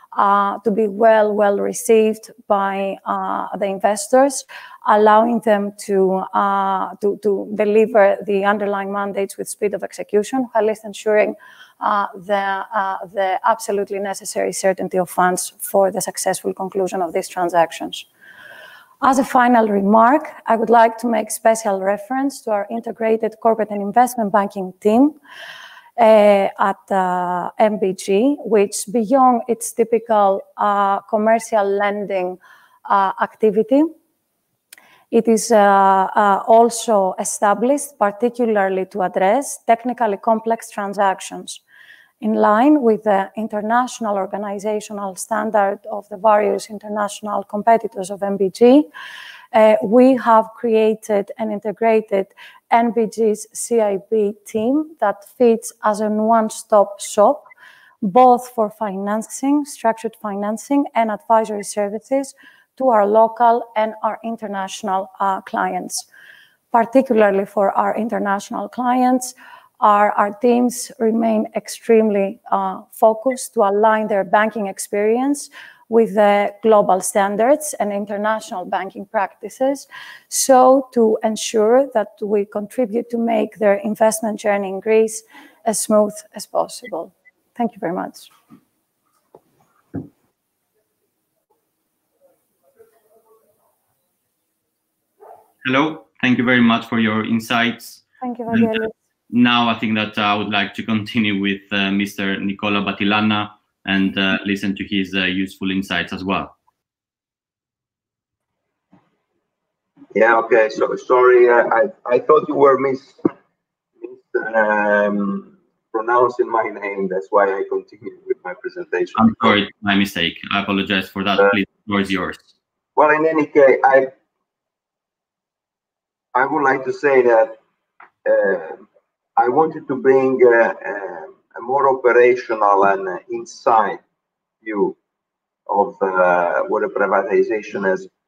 uh, to be well, well received by uh, the investors, allowing them to, uh, to, to, deliver the underlying mandates with speed of execution, while ensuring the, the absolutely necessary certainty of funds for the successful conclusion of these transactions. As a final remark, I would like to make special reference to our integrated corporate and investment banking team uh, at uh, NBG, which beyond its typical uh, commercial lending uh, activity, it is uh, uh, also established particularly to address technically complex transactions in line with the international organizational standard of the various international competitors of NBG. uh, we have created and integrated NBG's CIB team that fits as a one-stop shop, both for financing, structured financing, and advisory services to our local and our international uh, clients. Particularly for our international clients, our, our teams remain extremely uh, focused to align their banking experience with the global standards and international banking practices, so to ensure that we contribute to make their investment journey in Greece as smooth as possible. Thank you very much. Hello, thank you very much for your insights. Thank you, Vangelis now I think that I would like to continue with uh, Mr. Nicola Battilana and uh, listen to his uh, useful insights as well. Yeah, okay. So sorry, I I thought you were mis, mis um, pronouncing my name. That's why I continued with my presentation. I'm sorry, my mistake. I apologize for that. Uh, Please, the floor is yours. Well, in any case, I I would like to say that uh, I wanted to bring uh, uh, a more operational and uh, inside view of what a privatization has,